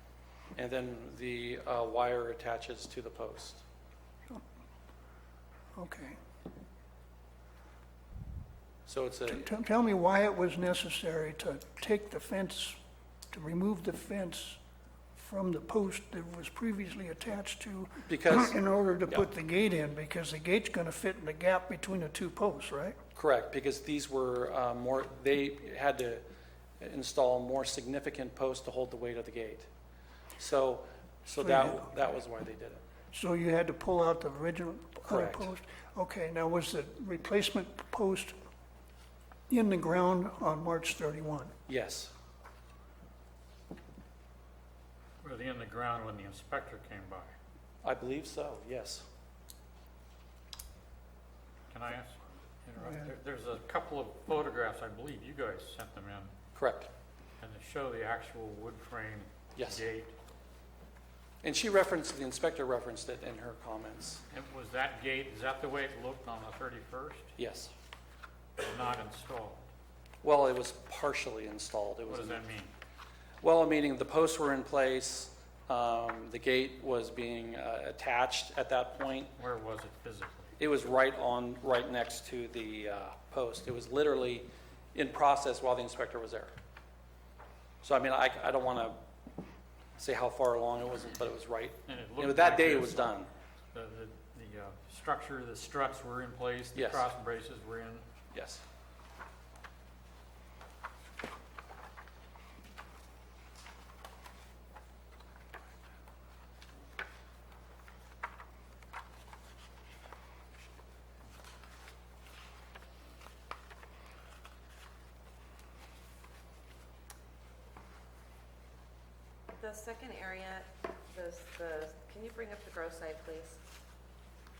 and then the uh, wire attaches to the post. Okay. So it's a, T- t- Tell me why it was necessary to take the fence, to remove the fence from the post that was previously attached to because, in order to Yeah. put the gate in, because the gate's going to fit in the gap between the two posts, right? correct, because these were uh, more, they had to install more significant posts to hold the weight of the gate. So, so So that, that was why they did it. So you had to pull out the original other Correct. post? Okay, now was the replacement post in the ground on March 31? Yes, Were they in the ground when the inspector came by? I believe so, yes. Can I ask? interrupt? Yeah. There- There's a couple of photographs, I believe you guys sent them in, Correct, and they show the actual wood frame yes. gate. And she referenced, the inspector referenced it in her comments, And was that gate, is that the way it looked on the 31st? yes. Not installed? Well, it was partially installed. It What was, does that mean? well, meaning the posts were in place, um, the gate was being uh, attached at that point. Where was it physically? It was right on, right next to the uh, post. It was literally in process while the inspector was there. So I mean, I, I don't want to say how far along it was, but it was right. And it You know, looked that like day it this. was done. The, the- the uh, structure, the struts were in place, the Yes. cross braces were in. Yes. The second area, those, those, can you bring up the grow site, please?